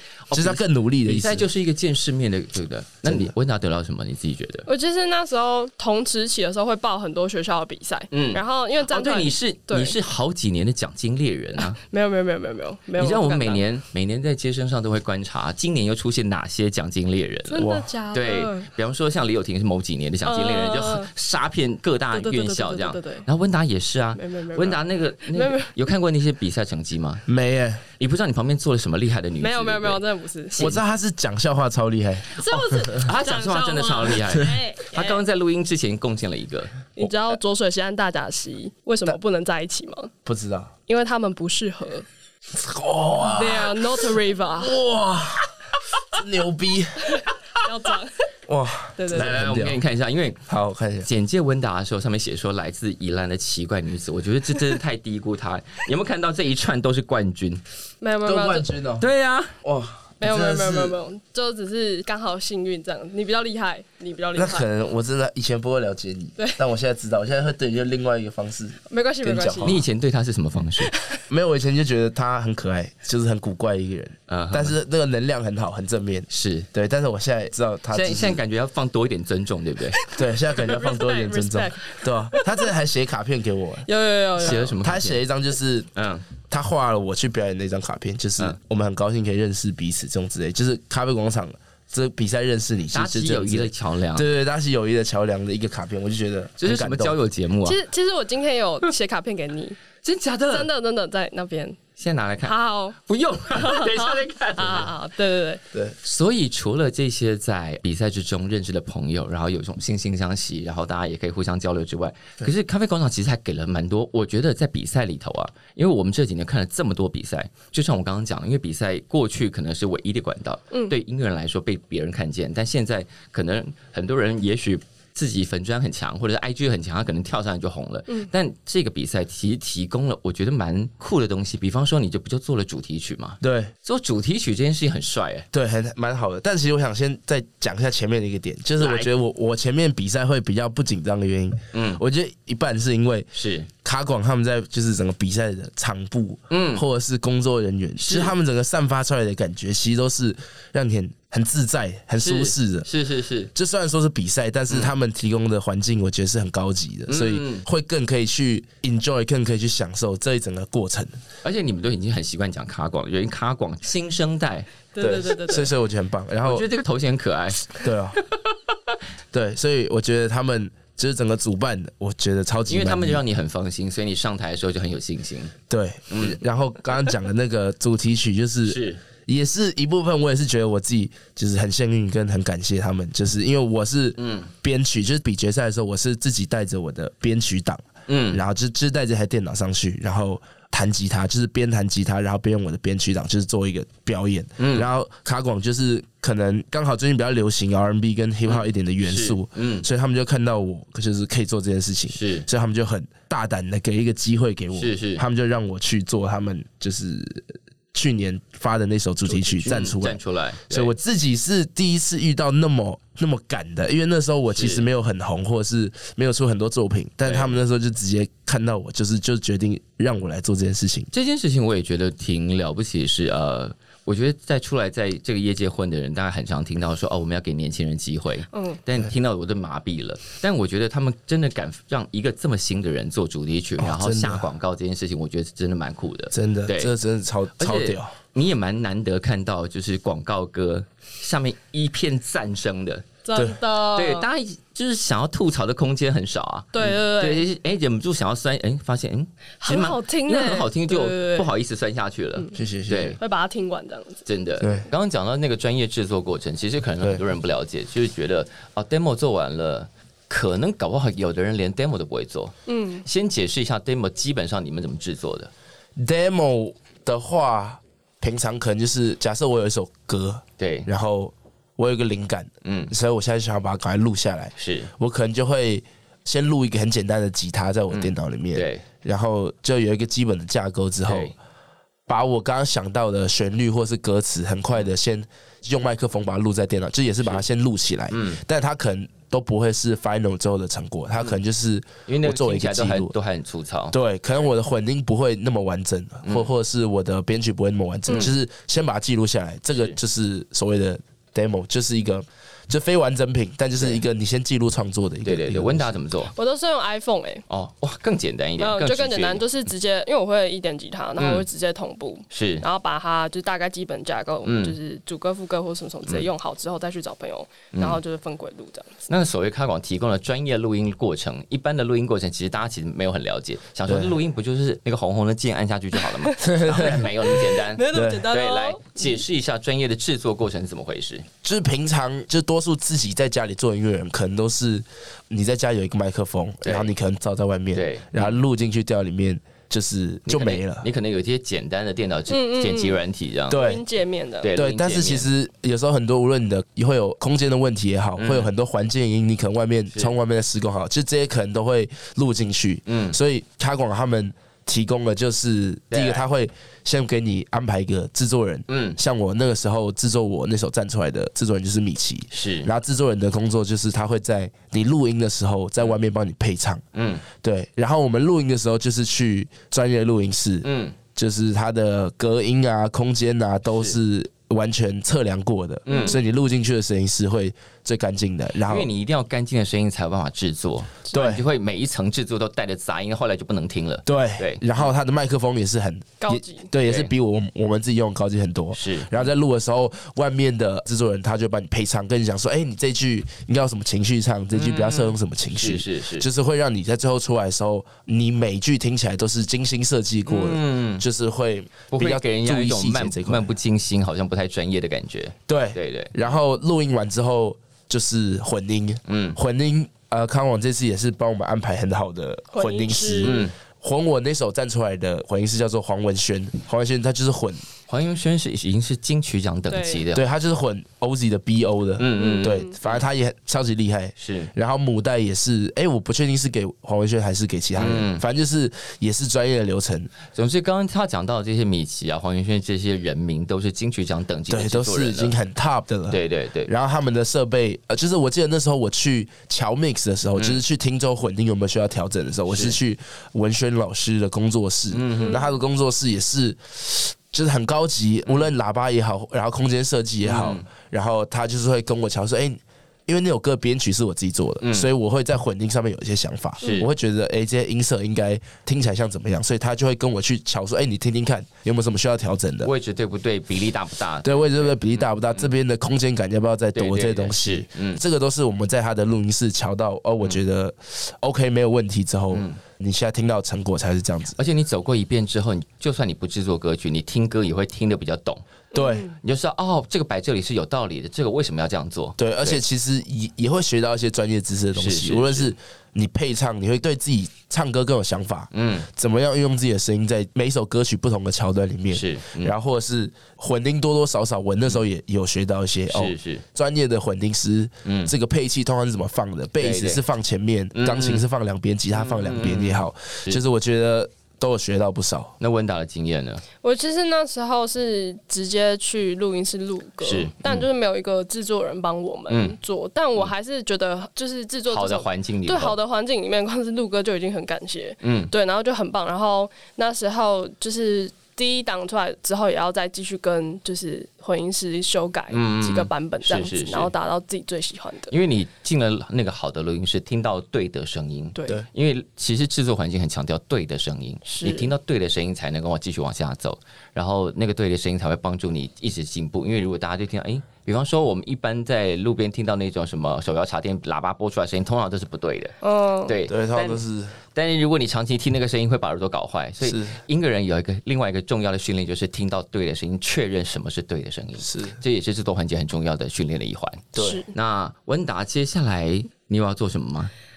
就是要更努力的比意哦赛思。就是一个见世面的，对不对？那你温达得到什么？你自己觉得？我就是那时候同时期的时候会报很多学校的比赛，嗯嗯，然后因为哦，战队、对，你是对你是好几年的奖金猎人啊！没有没有没有没有没有没有，你知道我不们敢每当年每年在街身上都会观察，今年又出现哪些奖金猎人了？真哇的假的？对，比方说像李友廷是某几年的奖金猎人，呃就很杀遍各大院校这样对对对对对对对。然后温达也是啊没有没有没，有温达那个那没有没个有有看过那些比赛成绩吗？没耶、你不知道你旁边坐了什么厉害的女子？没有没有没有，对真的不是，我知道他是讲笑话超厉害，这不是 哎不对，他啊讲话真的超厉害。 害他刚刚在录音之前贡献了一个，你知哦道浊水溪和大甲溪为什么不能在一起吗？不知道因为他们不 适合。哇 They 啊 are not a river。哇，真牛逼要这样，哇！对对来对，来来，我很们屌给你看一下，因为好，我看一下。简介温达的时候，上面写说来自宜兰的奇怪女子，我觉得这真的太低估她。 有没有看到这一串都是冠军？没有没有都没有冠，军哦！对啊呀、哇，没有没有没有没有没有。有，就只是刚好幸运这样。你比较厉害，你比较厉那可害，能我真的以前不会了解你，对但我现在知道，我现在会对你用另外一个方 式。没关系没跟你关讲系话。你以前对她是什么方式？没有，我以前就觉得他很可爱，就是很古怪一个人，嗯但是那个能量很好，很正面。是。对，但是我现在知道他现在只是现在感觉要放多一点尊重，对不对？ 对，现在感觉要放多 一点尊重 Respect，respect，对啊，他真的还写卡片给我，哎有有有有写有，了什么？他写了一张就是嗯，他画了我去表演那张卡片，就是嗯我们很高兴可以认识彼此这种之类，就是咖啡广场这比赛认识你，搭是起这样友子谊的桥梁，对对，搭起友谊的桥梁的一个卡片，我就觉得这是很什感么动交友节目啊其？实其实我今天有写卡片给你， 真假的？真，的真的在那边。现在拿来看，好，不用， 等一下再看。好好好，对对对，对。所以除了这些在比赛之中认识的朋友，然后有一种惺惺相惜，然后大家也可以互相交流之外，可是咖啡广场其实还给了蛮多。我觉得在比赛里头啊，因为我们这几年看了这么多比赛，就像我刚刚讲，因为比赛过去可能是唯一的管道，对音乐人来说被别人看见，但现在可能很多人也许。自己粉砖很强，或者是 IG 很强，他可能跳上来就红了。但这个比赛其实提供了我觉得蛮酷的东西，比方说你就不就做了主题曲嘛？对做主题曲这件事情很帅哎、对，很蛮好的。但其实我想先再讲一下前面的一个点，就是我来觉得我我前面比赛会比较不紧张的原因，嗯嗯，我觉得一半是因为是卡广他们在就是整个比赛的场部，嗯嗯，或者是工作人员，其实他们整个散发出来的感觉，其实都是让你很很自在、很舒适的。是嗯是是，就虽然说是比赛，但是他们提供的环境，我觉得是很高级的，所以嗯会更可以去 enjoy，更可以去享受这一整个过程。而且你们都已经很习惯讲卡广了，因为卡广新生代，对对对对所对以，所以我觉得很棒。然我后觉得这个头衔很可爱。对 啊，对，所以我觉得他们就是整个主办，我觉得超级因满意，为他们让你很放心，所以你上台的时候就很有信心。对，然后刚刚讲的那个主题曲就是嗯是也是一部分，我也是觉得我自己就是很幸运，跟很感谢他们，就是因为我是嗯编曲，就是比决赛的时候，我是自己带着我的编曲档，嗯嗯，然后就就是带这台电脑上去，然后弹吉他，就是边弹吉他，然后边用我的编曲档，就是做一个表演，嗯，然后卡广就是可能刚好最近比较流行 R&B 跟 Hip Hop 一点的元素，嗯嗯，所以他们就看到我就是可以做这件事情，是所以他们就很大胆的给一个机会给我，是是他们就让我去做他们就是去年发的那首主题曲嗯站出来嗯站。出来，所以我自己是第一次遇到那么那么赶的，因为那时候我其是实没有很红，或者是没有出很多作品，但对他们那时候就直接看到我，就是就决定让我来做这件事情。这件事情我也觉得挺了不起是，呃，我觉得在出来在这个业界混的人，大家很常听到说哦，我们要给年轻人机会，嗯，但听到我都麻痹了。但我觉得他们真的敢让一个这么新的人做主题曲，然后哦真的啊下广告这件事情，我觉得是真的蛮酷的，真的，对，这真的超而超且屌，你也蛮难得看到，就是广告歌下面一片赞声的，真的，对，大家就是想要吐槽的空间很少啊。对对对，对，就是哎，忍不住想要酸，哎，发现哎，其实蛮很好听因为欸很好听，就对对对嗯不好意思酸下去了。谢谢谢对谢。会把它听完这样子。真的，对刚刚讲到那个专业制作过程，其实可能很多人不了解，就是觉得哦，demo 做完了，可能搞不好有的人连 demo 都不会做。嗯，先解释一下 demo 基本上你们怎么制作的。 demo 的话，平常可能就是假设我有一首歌，对，然后我有一个灵感，嗯，所以我现在想要把它赶快录下来，是我可能就会先录一个很简单的吉他在我电脑里面，对，然后就有一个基本的架构之后对，把我刚刚想到的旋律或是歌词，很快的先用麦克风把它录在电脑，就也是把它先录起来，嗯，但它可能都不会是 final 之后的成果，它可能就是嗯因为那我个作为听一起个来都还记录，都还很粗糙。对，可能我的混音不会那么完整，嗯或或者是我的编曲不会那么完整，就是先把它记录下来，这个是就是所谓的 demo，就是一个就非完整品，但就是一个你先记录创作的一个。对对一对，个问大家怎么做？我都是用 iPhone 哎、哦，哇，更简单一点，嗯，就直更觉简一单，点就是直接，因为我会一点吉他，然后嗯我会直接同步，是然后把它就是大概基本架构，嗯就是主歌副歌或什么什么直接用好之后，再去找朋友，嗯然后就是分轨录这样子。那所谓开广提供了专业录音过程，一般的录音过程其实大家其实没有很了解，想说对录音不就是那个红红的键按下去就好了 吗？当然没有那么简单。有那么简单哦对，来解释一下专业的制作过程是怎么回事？就是平常就多数自己在家里做音乐人，可能都是你在家有一个麦克风，对然后你可能照在外面，对然后录进去掉里面，就是你就可能没了你。可能有一些简单的电脑嗯剪剪辑软体这样。对音，界面的，对录对，音但是界面其实有时候很多，无论你的会有空间的问题也好，嗯会有很多环境音，你可能外面窗外面的施工好，就这些可能都会录进去。嗯嗯，所以卡广他们提供的就是对第一个，他会先给你安排一个制作人。嗯，像我那个时候制作我那首站出来的制作人就是米奇，是，然后制作人的工作就是他会在你录音的时候，在外面帮你配唱。嗯对，然后我们录音的时候就是去专业录音室，嗯就是它的隔音啊、空间啊都是完全测量过的，嗯所以你录进去的声音是会最干净的。然后因为你一定要干净的声音才有办法制作，对你就会每一层制作都带着杂音，后来就不能听了。对对然后它的麦克风也是很高也级对，也是对比我我们自己用的高级很多。是然后在录的时候，外面的制作人他就帮你配唱，跟你讲说，哎、你这句应该有什么情绪唱，这句比较适合用什么情绪、是是是，就是会让你在最后出来的时候，你每句听起来都是精心设计过的，嗯就是会不比会较给人注家一意种细漫节这一块漫。不经心，好像不太专业的感觉。对对对，然后录音完之后就是混音，嗯混音呃，康网这次也是帮我们安排很好的混音师，混嗯，混我那首站出来的混音师叫做黄文轩，黄文轩他就是混，黄云轩是已经是金曲奖等级的，对他就是混 OZ 的 BO 的，嗯嗯，对，反正他也超级厉害。是然后母带也是，哎、我不确定是给黄文轩还是给其他人，嗯反正就是也是专业的流程，总之，刚刚他讲到的这些米奇啊、黄云轩这些人名，都是金曲奖等级的对，制都作是人已经了。很 top 的了。对对对，然后他们的设备，呃，就是我记得那时候我去乔 mix 的时嗯候，就是去听州混音有没有需要调整的时候，我是去文轩老师的工作室，嗯那他的工作室也是。就是很高级，嗯无论喇叭也好，然后空间设计也好，然后他就是会跟我瞧说，哎、因为那首歌编曲是我自己做的，所以我会在混音上面有一些想法嗯是，我会觉得，哎、这些音色应该听起来像怎么样，所以他就会跟我去瞧说，哎、你听听看有没有什么需要调整的，位置对不对，比例大不大？对，位置的比例大不大？这边的空间感要不要再对多？对这些对东西，嗯这个都是我们在他的录音室瞧到哦，我觉得 OK 没有问题之后，嗯你现在听到的成果才是这样子。而且你走过一遍之后，你就算你不制作歌曲，你听歌也会听得比较懂，对你就知道哦，这个摆这里是有道理的，这个为什么要这样做？对，而且其实也也会学到一些专业知识的东是西，是无论是你配唱，你会对自己唱歌更有想法，嗯，怎么样运用自己的声音在每一首歌曲不同的桥段里面，是嗯然后或者是混音多多少少，我那时候也有学到一些哦，是是，专业的混音师，这个配器通常是怎么放的？贝斯对嗯是放前面，钢琴是放两边，吉他放两边也好，就是我觉得都有学到不少。那温达的经验呢？我其实那时候是直接去录音室录歌，是嗯但就是没有一个制作人帮我们做，但我还是觉得就是制作好这的首环境里头，对好的环境里面，光是录歌就已经很感谢，嗯对，然后就很棒。然后那时候就是第一档出来之后，也要再继续跟就是混音师修改嗯几个版本这样是子是，是然后达到自己最喜欢的。因为你进了那个好的录音室，听到对的声音，对，对因为其实制作环境很强调对的声音，是你听到对的声音才能够继续往下走，然后那个对的声音才会帮助你一直进步。因为如果大家就听到，诶，比方说我们一般在路边听到那种什么手摇茶店喇叭播出来的声音，通常都是不对的。嗯，对，对，他但们都是但是如果你长期听那个声音，会把耳朵搞坏。所以是音乐人有一个另外一个重要的训练，就是听到对的声音，确认什么是对的声音。是这也是制作环节很重要的训练的一环。对，那温达，接下来你有要做什么吗？